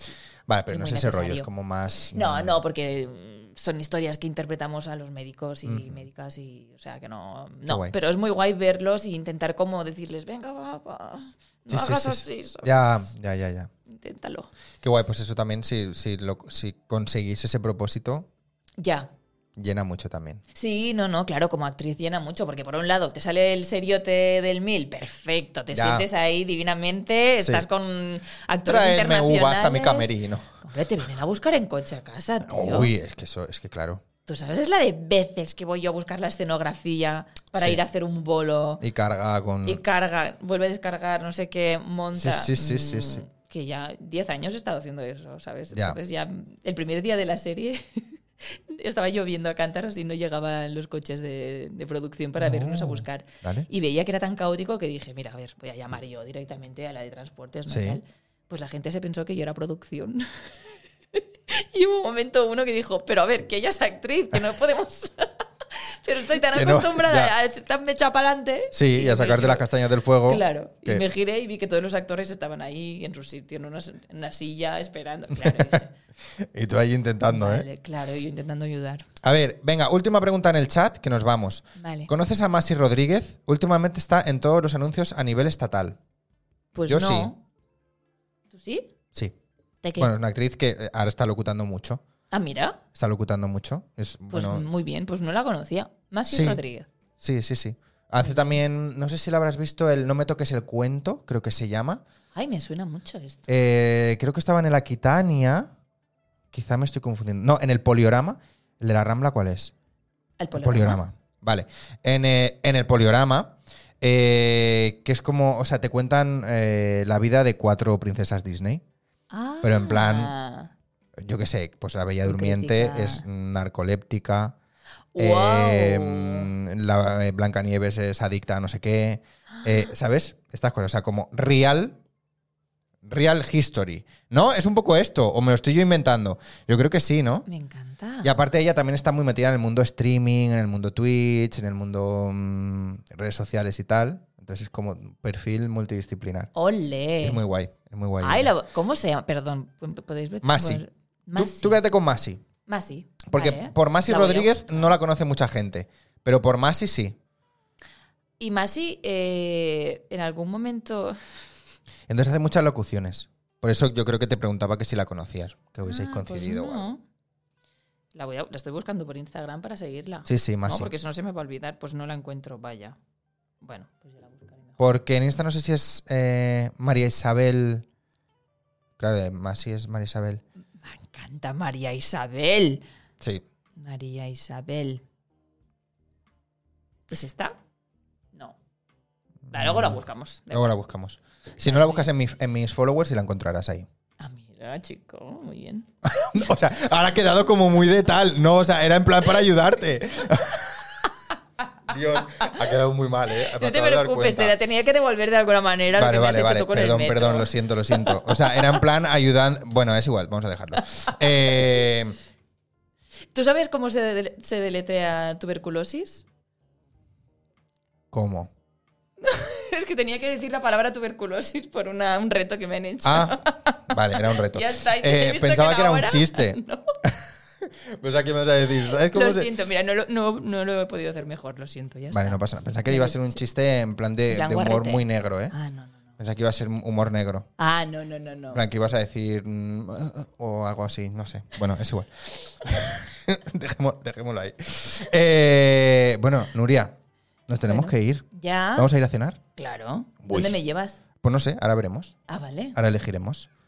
Vale, pero Y no muy es ese rollo, es necesario. como más. No, mm, no, porque mm, son historias que interpretamos a los médicos y Ujú. médicas y, o sea, que no, Qué no. guay. Pero es muy guay verlos y intentar como decirles, venga, va, va, no Sí, sí, hagas sí, así, sí. ¿sabes? Ya, ya, ya, ya. inténtalo. Qué guay, pues eso también, si, si, lo- si conseguís ese propósito, Ya, llena mucho también. Sí, no, no, claro, como actriz llena mucho, porque por un lado te sale el seriote del mil, perfecto, te Ya. sientes ahí divinamente, Sí. estás con actores Traedme internacionales. uvas a mi camerino. Hombre, te vienen a buscar en coche a casa, tío. Uy, es que eso, es que claro. Tú sabes es la de veces que voy yo a buscar la escenografía para Sí. ir a hacer un bolo Y carga con. y carga, vuelve a descargar, no sé qué, monta. Sí, sí, sí, sí, Mm, sí. Que ya 10 años he estado haciendo eso, ¿sabes? Ya. Entonces ya mm, el primer día de la serie estaba lloviendo a cántaros y no llegaban los coches de, de producción para No. venirnos a buscar. Oh, Vale. Y veía que era tan caótico que dije, mira, a ver, voy a llamar yo directamente a la de transportes. ¿no? Sí. Tal. pues la gente se pensó que yo era producción. y hubo un momento uno que dijo, pero a ver, que ella es actriz, que no podemos... pero estoy tan Que no, acostumbrada ya. a estarme hecha pa'lante. Sí, y a me sacarte las giré. castañas del fuego. Claro, que- y me giré y vi que todos los actores estaban ahí en su sitio, en una, en una silla, esperando. Claro, dije, Y tú ahí intentando, ¿eh? vale, claro, yo intentando ayudar. A ver, venga, última pregunta en el chat, que nos vamos. Vale. ¿Conoces a Masi Rodríguez? Últimamente está en todos los anuncios a nivel estatal. Pues Yo no. ¿Tú sí? Sí. ¿De qué? Bueno, es una actriz que eh, ahora está locutando mucho. ah, mira. Está locutando mucho. Es, Pues bueno, muy bien, pues no la conocía. Masi Sí. Rodríguez. Sí, sí, sí. Hace también, no sé si la habrás visto, el No me toques el cuento, creo que se llama. Ay, me suena mucho esto. Eh, creo que estaba en el Aquitania. Quizá me estoy confundiendo. No, en el Poliorama. ¿El de la Rambla cuál es? Al El Poliorama. Vale. En, eh, en el Poliorama, eh, que es como, o sea, te cuentan eh, la vida de cuatro princesas Disney. Ah. Pero en plan- Yo qué sé, pues la Bella Durmiente Crítica. es narcoléptica. Guau. eh, la eh, Blancanieves es adicta a no sé qué. eh, ¿Sabes? Estas cosas. O sea, como real. Real history. ¿No? Es un poco esto. O me lo estoy yo inventando. Yo creo que sí, ¿no? Me encanta. Y aparte ella también está muy metida en el mundo streaming, en el mundo Twitch, en el mundo mm, redes sociales y tal. Entonces es como un perfil multidisciplinar. Ole. Es muy guay, es muy guay. Ay, la- ¿cómo se llama? Perdón, podéis ver. Masi. Por- Tú, Masi. tú quédate con Masi. Masi. Porque Vale. por Masi La voy a Rodríguez no la conoce mucha gente. Pero por Masi sí. Y Masi, eh, en algún momento. Entonces hace muchas locuciones. Por eso yo creo que te preguntaba que si la conocías, que hubieseis Ah, pues coincidido. o no. algo. La, voy a- la estoy buscando por Instagram para seguirla. Sí, sí, no, Masi. porque porque... si no se me va a olvidar, pues no la encuentro, vaya. Bueno, pues ya la buscaré mejor. en Insta no sé si es eh, María Isabel. Claro, eh, Masi es María Isabel. Me encanta María Isabel. Sí. María Isabel. ¿Es esta? No. Vale, luego la buscamos. Luego Mm. la buscamos. Si no la buscas en, mi- en mis followers y la encontrarás ahí. Ah, mira, chico, muy bien. O sea, ahora ha quedado como muy de tal. No, o sea, era en plan para ayudarte. Dios, ha quedado muy mal, ¿eh? Me No te acabo de dar preocupes, cuenta. te la tenía que devolver de alguna manera lo Vale, que me has vale, hecho vale. tú con Perdón, el metro. perdón, lo siento, lo siento. O sea, era en plan ayudan. Bueno, es igual, vamos a dejarlo. Eh, ¿Tú sabes cómo se, dele- se deletrea tuberculosis? ¿Cómo? Es que tenía que decir la palabra tuberculosis por una- un reto que me han hecho. Ah, vale, era un reto. Ya está, y te he Eh, visto pensaba que que era un ahora- chiste. No, Pensaba que me ibas a decir. ¿Sabes cómo lo se- siento, mira, no lo, no- no lo he podido hacer mejor, lo siento, ya Vale, está. no pasa nada. Pensaba que iba a ser un chiste en plan de, Plan de humor guarrete. muy negro, ¿eh? Ah, no, no, no. Pensaba que iba a ser humor negro. Ah, no, no, no, no. En plan, que ibas a decir mm, ah, ah, o algo así, no sé. Bueno, es igual. Dejémo- dejémoslo ahí. Eh, bueno, Nuria, nos tenemos Bueno. que ir. Ya, ¿Vamos a ir a cenar? claro. Uy. ¿Dónde me llevas? Pues no sé, ahora veremos. Ah, vale. Ahora elegiremos.